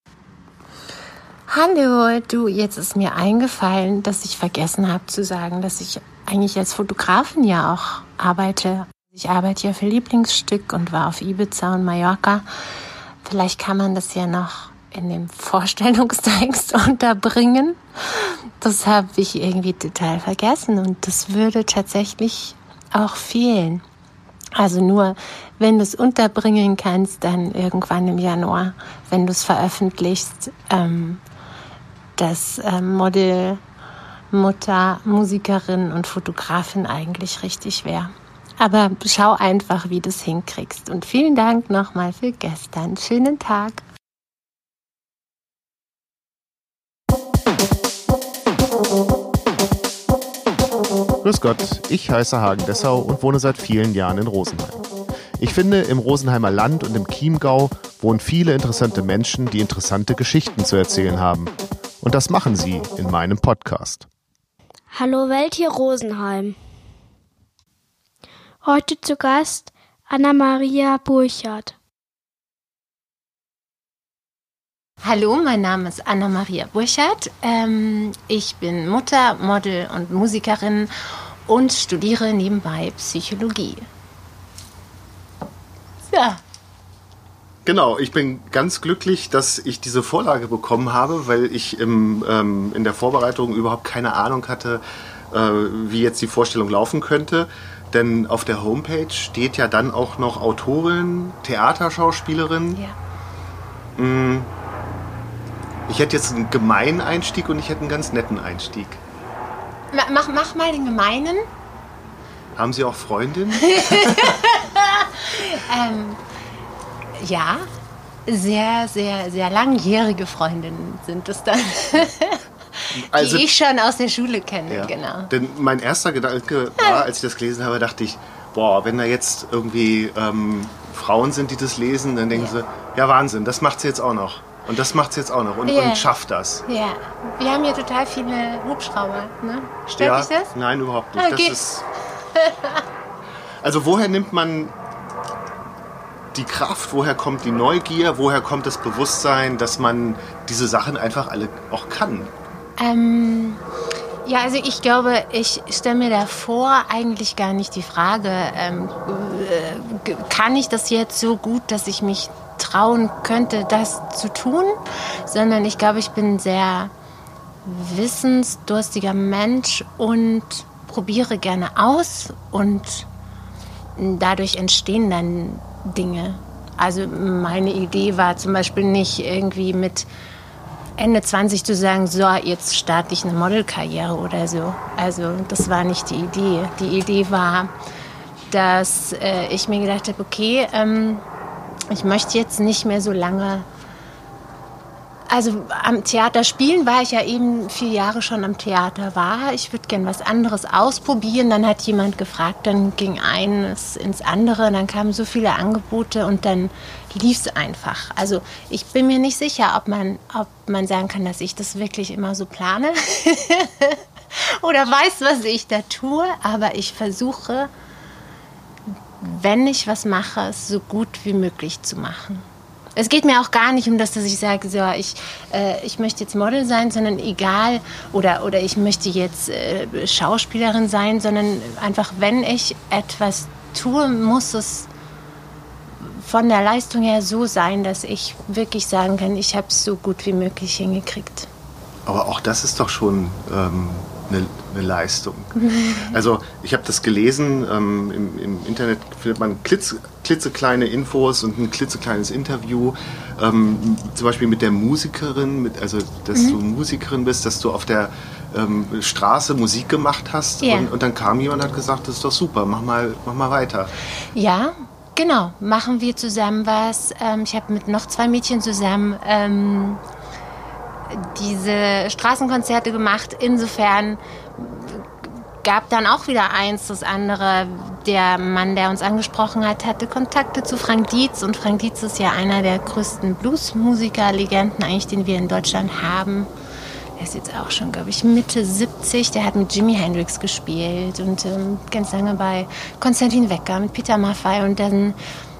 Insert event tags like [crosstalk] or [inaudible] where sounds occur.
Hallo, du, jetzt ist mir eingefallen, dass ich vergessen habe zu sagen, dass ich eigentlich als Fotografin ja auch arbeite. Ich arbeite ja für Lieblingsstück und war auf Ibiza und Mallorca. Vielleicht kann man das ja noch in dem [laughs] Vorstellungstext unterbringen. Das habe ich irgendwie total vergessen und das würde tatsächlich auch fehlen. Also nur, wenn du es unterbringen kannst, dann irgendwann im Januar, wenn du es veröffentlichst, ähm, dass ähm, Model, Mutter, Musikerin und Fotografin eigentlich richtig wäre. Aber schau einfach, wie du es hinkriegst. Und vielen Dank nochmal für gestern. Schönen Tag. Grüß Gott, ich heiße Hagen Dessau und wohne seit vielen Jahren in Rosenheim. Ich finde, im Rosenheimer Land und im Chiemgau wohnen viele interessante Menschen, die interessante Geschichten zu erzählen haben. Und das machen sie in meinem Podcast. Hallo Welt hier Rosenheim. Heute zu Gast Anna-Maria Burchardt. Hallo, mein Name ist Anna-Maria Burchardt. Ähm, ich bin Mutter, Model und Musikerin und studiere nebenbei Psychologie. Ja. Genau, ich bin ganz glücklich, dass ich diese Vorlage bekommen habe, weil ich im, ähm, in der Vorbereitung überhaupt keine Ahnung hatte, äh, wie jetzt die Vorstellung laufen könnte. Denn auf der Homepage steht ja dann auch noch Autorin, Theaterschauspielerin. Ja. Mm. Ich hätte jetzt einen gemeinen Einstieg und ich hätte einen ganz netten Einstieg. Mach, mach mal den gemeinen. Haben Sie auch Freundinnen? [laughs] ähm, ja, sehr, sehr, sehr langjährige Freundinnen sind es dann. [laughs] Also- die ich schon aus der Schule kenne, Ja. genau. Denn mein erster Gedanke war, als ich das gelesen habe, dachte ich, boah, wenn da jetzt irgendwie ähm, Frauen sind, die das lesen, dann denken Ja. sie, ja Wahnsinn, das macht sie jetzt auch noch. Und das macht sie jetzt auch noch und, Ja. und schafft das. Ja, wir haben hier total viele Hubschrauber. Ne? Stört ja, dich das? Nein, überhaupt nicht. Okay. Das ist also woher nimmt man die Kraft, woher kommt die Neugier, woher kommt das Bewusstsein, dass man diese Sachen einfach alle auch kann? Ähm, ja, also ich glaube, ich stelle mir davor eigentlich gar nicht die Frage, ähm, äh, kann ich das jetzt so gut, dass ich mich trauen könnte, das zu tun, sondern ich glaube, ich bin ein sehr wissensdurstiger Mensch und probiere gerne aus und dadurch entstehen dann Dinge. Also meine Idee war zum Beispiel nicht irgendwie mit Ende 20 zu sagen, so, jetzt starte ich eine Modelkarriere oder so. Also das war nicht die Idee. Die Idee war, dass äh, ich mir gedacht habe, okay, ähm, ich möchte jetzt nicht mehr so lange. Also am Theater spielen war ich ja eben vier Jahre schon am Theater war. Ich würde gern was anderes ausprobieren. Dann hat jemand gefragt, dann ging eines ins andere, dann kamen so viele Angebote und dann lief es einfach. Also ich bin mir nicht sicher, ob man, ob man sagen kann, dass ich das wirklich immer so plane [laughs] oder weiß, was ich da tue. Aber ich versuche, wenn ich was mache, es so gut wie möglich zu machen. Es geht mir auch gar nicht um das, dass ich sage, so, ich, äh, ich möchte jetzt Model sein, sondern egal, oder, oder ich möchte jetzt äh, Schauspielerin sein, sondern einfach, wenn ich etwas tue, muss es von der Leistung her so sein, dass ich wirklich sagen kann, ich habe es so gut wie möglich hingekriegt. Aber auch das ist doch schon ähm, eine, eine Leistung. Also ich habe das gelesen, ähm, im, im Internet findet man klitz, klitzekleine Infos und ein klitzekleines Interview, ähm, zum Beispiel mit der Musikerin, mit, also dass du Musikerin bist, dass du auf der ähm, Straße Musik gemacht hast Ja. und, und dann kam jemand und hat gesagt, das ist doch super, mach mal, mach mal weiter. Ja, genau. Machen wir zusammen was. Ähm, ich habe mit noch zwei Mädchen zusammen ähm, diese Straßenkonzerte gemacht. Insofern gab dann auch wieder eins, das andere. Der Mann, der uns angesprochen hat, hatte Kontakte zu Frank Dietz. Und Frank Dietz ist ja einer der größten Bluesmusiker, Legenden eigentlich, den wir in Deutschland haben. Er ist jetzt auch schon, glaube ich, Mitte 70. Der hat mit Jimi Hendrix gespielt und ähm, ganz lange bei Konstantin Wecker, mit Peter Maffay. Und dann